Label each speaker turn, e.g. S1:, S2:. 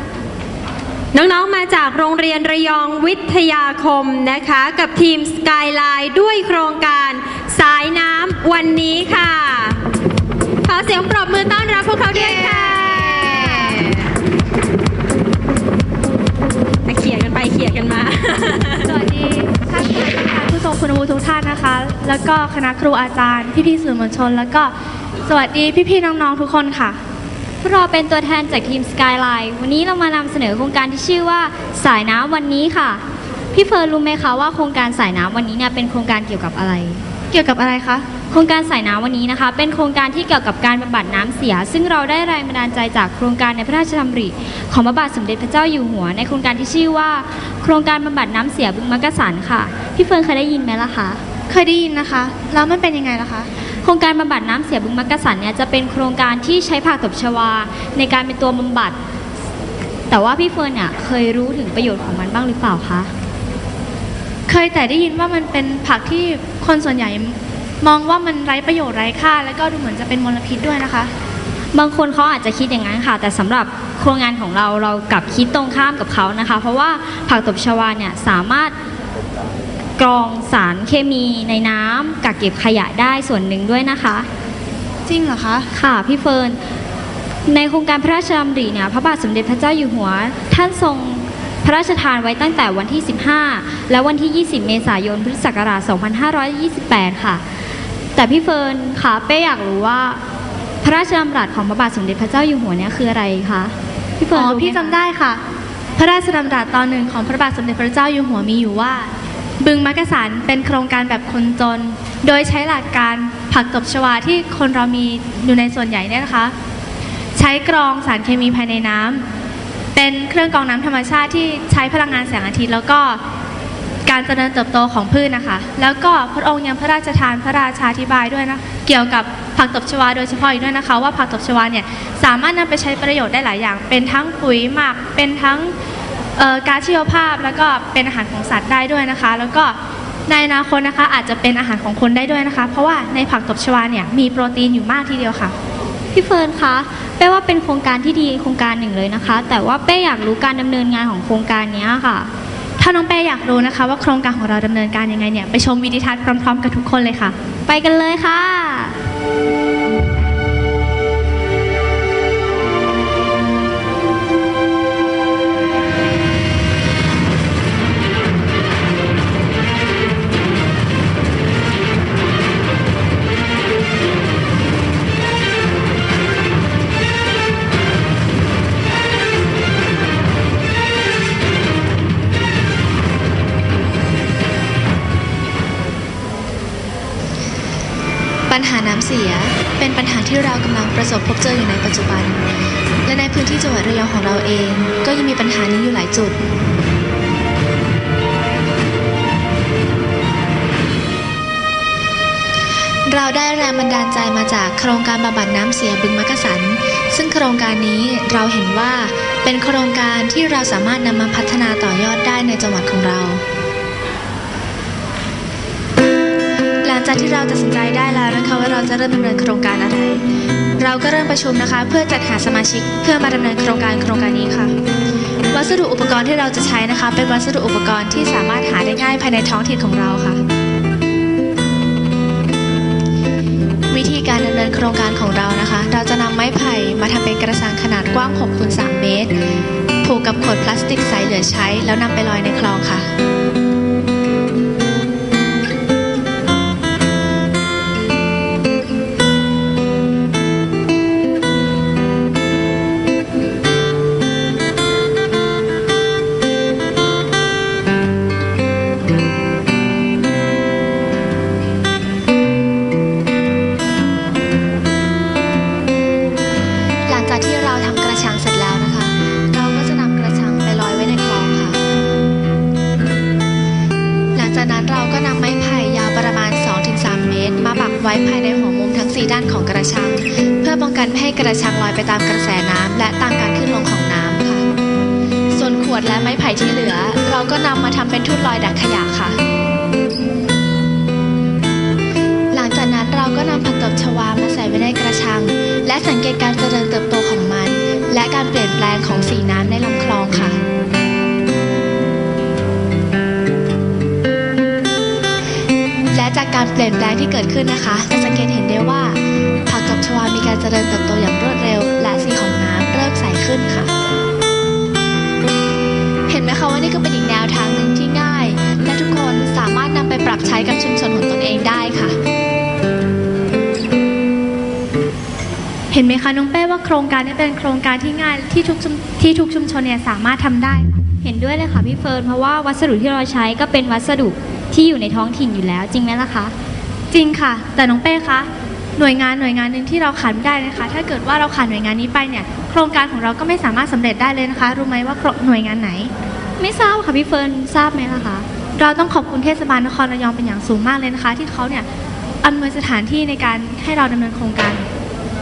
S1: น้องๆมาจากโรงเรียนระยองวิทยาคมนะคะ กับทีมสกายไลน์ด้วยโครงการสายน้ำวันนี้ค่ะ ขอเสียงปรบมือต้อนรับพวกเขาด้วยค่ะเขี่ยกันไปเขี่ยกันมา
S2: สวัสดีท่านประธานผู้ทรงคุณวุฒิทุกท่านนะคะ แล้วก็คณะครูอาจารย์ พี่ๆสื่อมวลชน แล้วก็สวัสดีพี่ๆน้องๆทุกคนค่ะ
S3: พวกเราเป็นตัวแทนจากทีม Skyline วันนี้เรามานำเสนอโครงการที่ชื่อว่าสายน้ำวันนี้ค่ะ พี่เฟิร์นรู้ไหมคะว่าโครงการสายน้ำวันนี้เนี่ยเป็นโครงการเกี่ยวกับอะไร
S2: เกี่ยวกับอะไรคะ
S3: โครงการสายน้ำวันนี้นะคะ เป็นโครงการที่เกี่ยวกับการบำบัดน้ำเสีย ซึ่งเราได้แรงบันดาลใจจากโครงการในพระราชดำริ ของพระบาทสมเด็จพระเจ้าอยู่หัว ในโครงการที่ชื่อว่า โครงการบำบัดน้ำเสียบึงมักกะสันค่ะ พี่เฟิร์นเคยได้ยินไหมล่ะคะ
S2: เคยได้ยินนะคะ แล้วมันเป็นยังไงล่ะคะ
S3: โครงการบำบัดน้ำเสียบึงมักกะสันเนี่ยจะเป็นโครงการที่ใช้ผักตบชวา ในการเป็นตัวบำบัด แต่ว่าพี่เฟิร์นเนี่ยเคยรู้ถึงประโยชน์ของมันบ้างหรือเปล่าคะ
S2: เคยแต่ได้ยินว่ามันเป็นผักที่คนส่วนใหญ่มองว่ามันไร้ประโยชน์ไร้ค่า แล้วก็ดูเหมือนจะเป็นมลพิษด้วยนะคะ
S3: บางคนเขาอาจจะคิดอย่างนั้นค่ะ แต่สำหรับโครงงานของเราเรากลับคิดตรงข้ามกับเขานะคะ เพราะว่าผักตบชวาเนี่ยสามารถ กรองสารเคมีในน้ำกักเก็บขยะได้ส่วนหนึ่งด้วยนะคะ
S2: จริงเหรอคะ
S3: ค่ะพี่เฟิร์นในโครงการพระราชดำริเนี่ยพระบาทสมเด็จพระเจ้าอยู่หัว ท่านทรงพระราชทานไว้ตั้งแต่วันที่ 15 และวันที่ 20 เมษายน พุทธศักราช 2528 ค่ะ แต่พี่เฟิร์นคะเป้อยากรู้ว่า พระราชดำรัสของพระบาทสมเด็จพระเจ้าอยู่หัวเนี่ยคืออะไรคะ พี่เฟิ
S2: อ๋
S3: ร์น
S2: อ
S3: รู้ไหม
S2: พี่จำได้ค่ะ พระราชดำรัสตอนหนึ่งของพระบาทสมเด็จพระเจ้าอยู่หัวมีอยู่ว่า บึงมักกะสันเป็นโครงการแบบคนจน โดยใช้หลักการผักตบชวาที่คนเรามีอยู่ในส่วนใหญ่เนี่ยนะคะ ใช้กรองสารเคมีภายในน้ำเป็นเครื่องกรองน้ำธรรมชาติที่ใช้พลังงานแสงอาทิตย์ แล้วก็การเจริญเติบโตของพืชนะคะ แล้วก็พระองค์ยังพระราชทานพระราชาธิบายด้วยนะเกี่ยวกับผักตบชวาโดยเฉพาะอีกด้วยนะคะ ว่าผักตบชวาเนี่ยสามารถนำไปใช้ประโยชน์ได้หลายอย่าง เป็นทั้งปุ๋ยหมักเป็นทั้ง เอ่อกาซชีวภาพแล้วก็เป็นอาหารของสัตว์ได้ด้วยนะคะ แล้วก็ในอนาคตนะคะอาจจะเป็นอาหารของคนได้ด้วยนะคะ เพราะว่าในผักตบชวาเนี่ยมีโปรตีนอยู่มากทีเดียวค่ะ
S3: พี่เฟิร์นคะเป้ว่าเป็นโครงการที่ดีโครงการหนึ่งเลยนะคะ แต่ว่าเป้อยากรู้การดำเนินงานของโครงการนี้ค่ะ
S2: ถ้าน้องเป้อยากรู้นะคะ ว่าโครงการของเราดำเนินการยังไงเนี่ยไปชมวิดีทัศน์พร้อม ๆ กับทุกคนเลยค่ะ
S3: ไปกันเลยค่ะ
S4: ปัญหาน้ำเสียเป็นปัญหาที่เรากำลังประสบพบเจออยู่ในปัจจุบัน และในพื้นที่จังหวัดระยองของเราเอง ก็ยังมีปัญหานี้อยู่หลายจุด เราได้แรงบันดาลใจมาจากโครงการบำบัดน้ำเสียบึงมักกะสัน ซึ่งโครงการนี้เราเห็นว่าเป็นโครงการที่เราสามารถนำมาพัฒนาต่อยอดได้ในจังหวัดของเรา งจากที่เราตัดสินใจได้แล้วนะคะว่าเราจะเริ่มดำเนินโครงการอะไร เราก็เริ่มประชุมนะคะ เพื่อจัดหาสมาชิกเพื่อมาดำเนินโครงการโครงการนี้ค่ะ วัสดุอุปกรณ์ที่เราจะใช้นะคะ เป็นวัสดุอุปกรณ์ที่สามารถหาได้ง่ายภายในท้องถิ่นของเราค่ะ วิธีการดำเนินโครงการของเรานะคะ เราจะนำไม้ไผ่มาทำเป็นกระชังขนาดกว้าง6คูณ3เมตรผูกกับขวดพลาสติกใสเหลือใช้ แล้วนำไปลอยในคลองค่ะ นำไม้ไผ่ยาวประมาณ 2-3 เมตร มาปักไว้ภายในหัวมุมทั้ง 4 ด้านของกระชัง เพื่อป้องกันไม่ให้กระชังลอยไปตามกระแสน้ำและตามการขึ้นลงของน้ำค่ะ ส่วนขวดและไม้ไผ่ที่เหลือ เราก็นำมาทำเป็นทุ่นลอยดักขยะค่ะ หลังจากนั้นเราก็นำผักตบชวามาใส่ไว้ในกระชัง และสังเกตการเจริญเติบโตของมัน และการเปลี่ยนแปลงของสีน้ำในลำคลองค่ะ การเปลี่ยนแปลงที่เกิดขึ้นนะคะจะสังเกตเห็นได้ว่าผักตบชวามีการเจริญเติบโตอย่างรวดเร็ว และสีของน้ำเริ่มใสขึ้นค่ะ เห็นไหมคะว่านี่ก็เป็นอีกแนวทางหนึ่งที่ง่าย และทุกคนสามารถนำไปปรับใช้กับชุมชนของตนเองได้ค่ะ
S2: เห็นไหมคะน้องเป้ว่าโครงการนี้เป็นโครงการที่ง่ายที่ทุกที่ทุกชุมชนเนี่ยสามารถทำได้
S3: เห็นด้วยเลยค่ะพี่เฟิร์นเพราะว่าวัสดุที่เราใช้ก็เป็นวัสดุ ที่อยู่ในท้องถิ่นอยู่แล้วจริงไหมล่ะคะ
S2: จริงค่ะ แต่น้องเป้คะหน่วยงานหน่วยงานหนึ่งที่เราขาดไม่ได้นะคะ ถ้าเกิดว่าเราขาดหน่วยงานนี้ไปเนี่ย โครงการของเราก็ไม่สามารถสำเร็จได้เลยนะคะ รู้ไหมว่าหน่วยงานไหน
S3: ไม่ทราบค่ะพี่เฟิร์นทราบไหมล่ะคะ
S2: เราต้องขอบคุณเทศบาลนครระยองเป็นอย่างสูงมากเลยนะคะ ที่เขาเนี่ยอำนวยสถานที่ในการให้เราดำเนินโครงการ